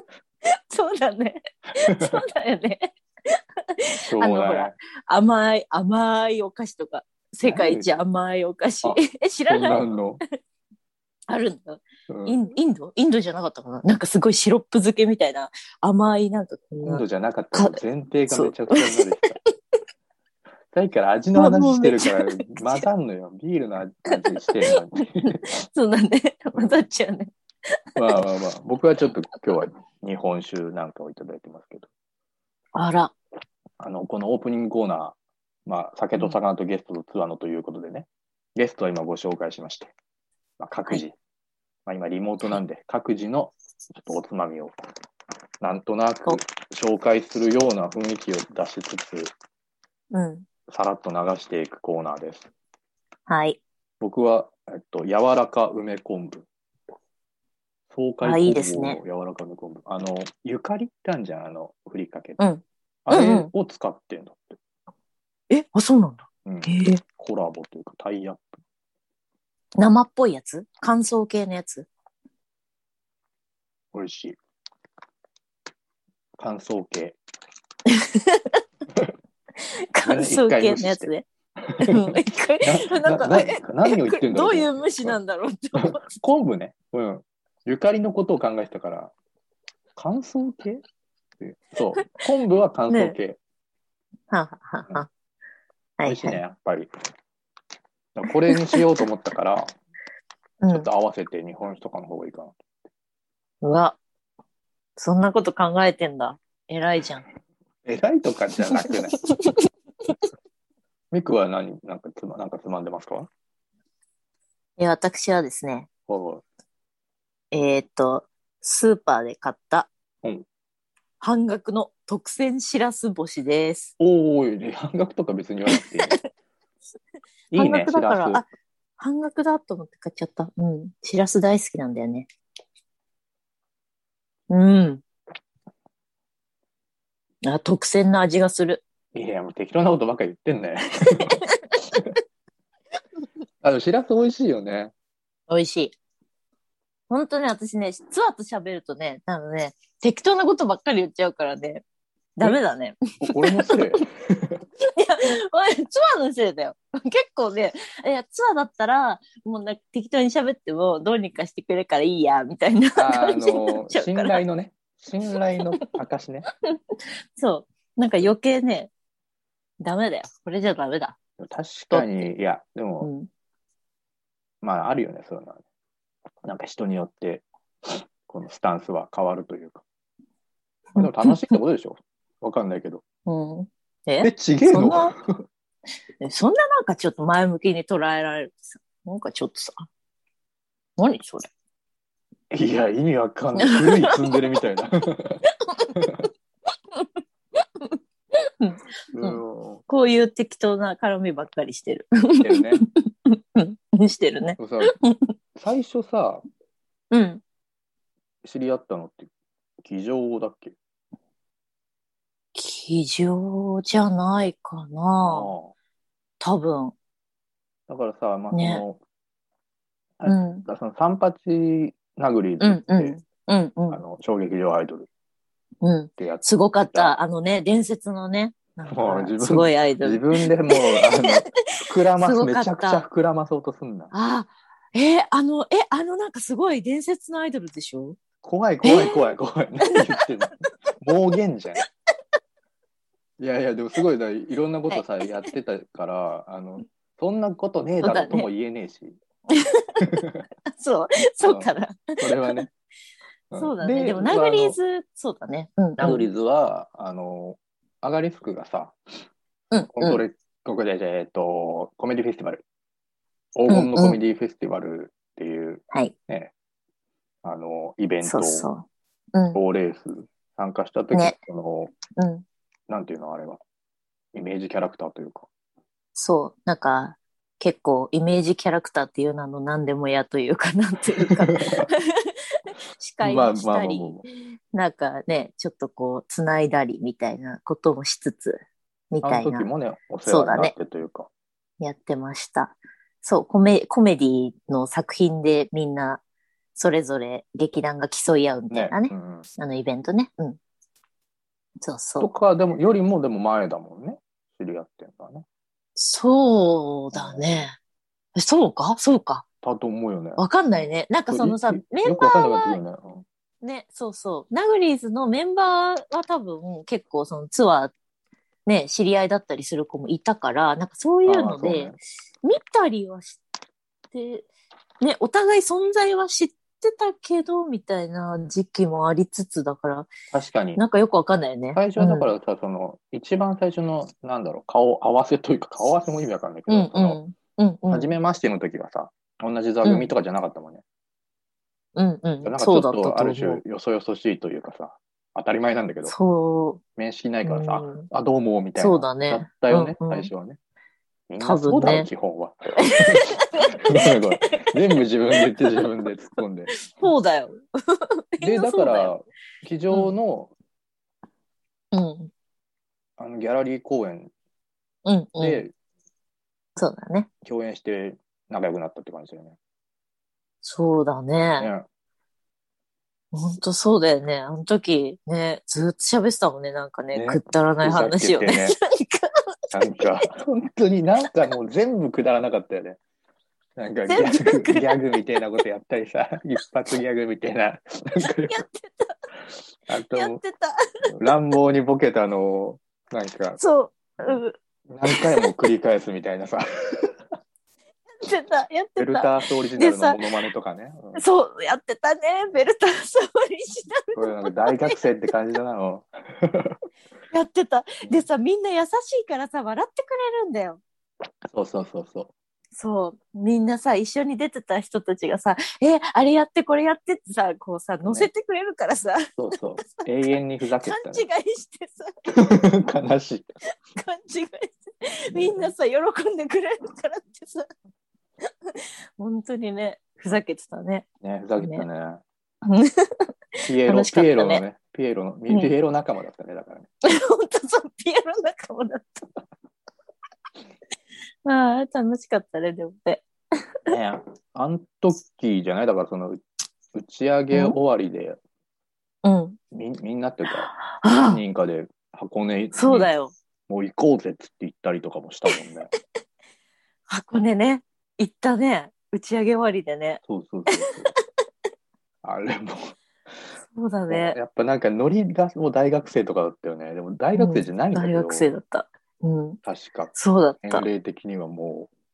そうだね。 そうだよね。しょうもあのほならい。甘い、甘いお菓子とか世界一甘いお菓子あ。え、知そらんなないんの。あるんだ。うんインインドインドじゃなかったかななんかすごいシロップ漬けみたいな甘いなんかこん今な度。じゃなかったらか前提がめちゃくちゃになるしさ。だから味の話してるから混ざんのよ。ビールの味してるのに。 そうだね。混ざっちゃうね。まあまあまあ、僕はちょっと今日は日本酒なんかをいただいてますけど、あら。あの、このオープニングコーナー、まあ、酒と魚とゲストとツアーのということでね、ゲストは今ご紹介しまして、まあ、各自、まあ今リモートなんで、各自のちょっとおつまみを、なんとなくお紹介するような雰囲気を出しつつ、うん。さらっと流していくコーナーです。はい。僕は、えっと、柔らか梅昆布。爽快あいい昆です布ねの柔らか梅昆布。あの、ゆかりってあるじゃん、あの、ふりかけ。うんあうんうれんを使ってんだって。え、あ、そうなんだ。うんへえ。コラボというか、タイアップ。生っぽいやつ乾燥系のやつ美味しい。乾燥 系。乾燥系のやつ ね。うん一回なんか、なえ、何を言ってんだろどうういう虫なんだろうって思 って。昆布ね。うん。ゆかりのことを考えてたから、乾燥系って そう。昆布は乾燥系。はんはんはんはんは美い味しいね、はい。やっぱり。だからこれにしようと思ったから、うちょっんと合わせて日本酒とかの方がいいかな。うわ。そんなこと考えてんだ。偉いじゃん。偉いとかじゃな くない。ミクは何なんかつまなんかつまんでますかえ、私はですね、おうえーっと、スーパーで買ったうん、半額の特選しらす干しです。おーい、半額とか別に言わなくていい。いい半ね、額しだからら、あ、半額だと思って買っちゃった。うん。しらす大好きなんだよね。うん。あ、特選の味がする。す。いや、もう適当なことばっかり言ってんね。あの、しらす美味しいよね。美味しい。本当ね、私ね、ツアーと喋るとね、あのね、適当なことばっかり言っちゃうからね、ダメだね。お俺のせ い。俺ツアーのせいだよ。 結構ね、いや、ツアーだったら、もうなんか適当に喋っても、どうにかしてくれるからいいや、みたいなあ感じになっの、ちゃう信から。頼のね、信頼の証ね。そう。なんか余計ね、ダメだよ。これじゃダメだ。確かに、いや、でも、うん。まあ、あるよね、そういうのはね。なんか人によって、このスタンスは変わるというか。でも楽しいってことでしょわかんないけど。うん。ええ、ちげえそんのな、えそんななんかちょっと前向きに捉えられるさ。なんかちょっとさ、何それ。いや、意味わかんない。古い積んでるみたいな。うん。こういう適当な絡みばっかりしてる。 してるね。うんしてるね。でもさ、最初さ、うん。知り合ったのって、騎乗だっけ気丈じゃないかあな。多分。だからさ、まあ、そねの、はいうん。だからその、三八ナグリーうズっんて、うん。うんうあん。の、衝撃場アイドルっうん。てやつすごかった。あのね、伝説のね。なんもう自か分すごいアイド自ル。分でもう、あの、膨らますす、ごかめっちたゃくちゃ膨らまそうとすんな。あ、えーあの、え、あのなんかすごい伝説のアイドルでしょ 怖い怖い怖い怖い。 何言ってんの暴言じゃん。いやいや、でもすごいだ、いろんなことさ、やってたから、あの、そんなことねえだろとも言えねえし、そう、そうかな。それはね。ん そうだね。ででも、ナグリーズ、そうだね。うん。ナグリーズは、あの、アガリスクがさ、うん。コントレ、ここで、えっと、コメディフェスティバル。黄金のコメディフェスティバルっていう、はいね、あの、イベうンん。トそをうそう。うん。ボーレース参加した時、ねその、うん。なんていうのあれは、イメージキャラクターとい うか。そう、なんか、結構イメージキャラクターっていう名の何でもやというかなんという か司会をしたり、なんかねちょっとこうつないだりみたいなこともしつつみあたのい時なもね、お世そう話だになねってというか。やってましたそうコメコメディの作品でみんなそれぞれ劇団が競い合うみたねいなねうんあのイベントねうんそうそとうか、でも、よりもでも前だもんね。知り合ってんだね。そうだね。えそうかそうか。だと思うよね。わかんないね。なんかそのさ、いいメンよくバわかーんなはかったけどねうん。ね、そうそう。ナグリーズのメンバーは多分結構そのツアー、ね、知り合いだったりする子もいたから、なんかそういうのあーそうで、ね見たりはして、ね、お互い存在は知ってたけど、みたいな時期もありつつだから、確かに。なんかよくわかんないよね。最初はだかうんらさ、その、一番最初の、なんだろう、顔合わせというか、顔合わせも意味わかんないけうど、んそのうん。うんうん。初めましての時はさ、同じ座組とかじゃなかったもんね。うんなうんん。かちそょうっだったとと、ある思種う。、よそよそしいというかさ、当たり前なんだけど、そ面識ないからさ、うんあ、どうも、みたいな。そうだねったよね、うんうん最初はね。みん多な分ねそうだろ、基本は。 すごい。全部自分で言って自分で突っ込んで。う。そうだよ。み で、んなだそかうだらよ、机上の、うん。あの、ギャラリー公演うんうん。でそうだね。共演して仲良くなったって感じだよね。そうだね。ねほんとそうだよね。あの時、ね、ずっと喋ってたもんね、なんかね、ねくだらない話をね。ふざなんけか、な んか、本当になんかもう全部くだらなかったよね。なんかギャグ、全部ギくだらャグみたいなことやったりさ、一発ギャグみたいな。なんかよやってあた、やっと、てた。乱暴にボケたのを、なんか、そう。うん、やっ何回も繰り返すみた いなさ、てた、やっベてルた。タースオリジナルでさのモノマネとかね。う んそう、やってたね。ベルターソーリジナこれなんか大学生って感じだなの。ルやってた。でさ、みんな優しいからさ、笑ってくれるんだよ。そうそうそうそう。そう。みんなさ、一緒に出てた人たちがさ、え、あれやって、これやってってさ、こうさ、乗せてくれるからさ、そう そう。永遠にふざけ勘て違いしてさ、た、ね。悲しい。勘違いして、みんなさ、喜んでくれるからってさ、本当にね、ふざけてたね。ね、ふざけてたね。うんピエロ、楽しかっピエたねロのね、ピエロの、んピエロ仲間だったね、だからね。本当そう、ピエロ仲間だ った。ああ、楽しかったね、でもね。ねあん時じゃないだからその、う打ち上げ終わりで、うん。みみんなっていうか、あ何あ、人かで箱根にそうだよ。もう行こうぜっつって言ったりとかもしたもんね。箱根ね、行ったね。打ち上げ終わりでね。そうそうそうそう。あれも、そうだね。やっぱなんかノリがもう大学生とかだったよね。でも大学生じゃないんだけ大ど、学生だった。うん。確か。そうだった。年齢的にはも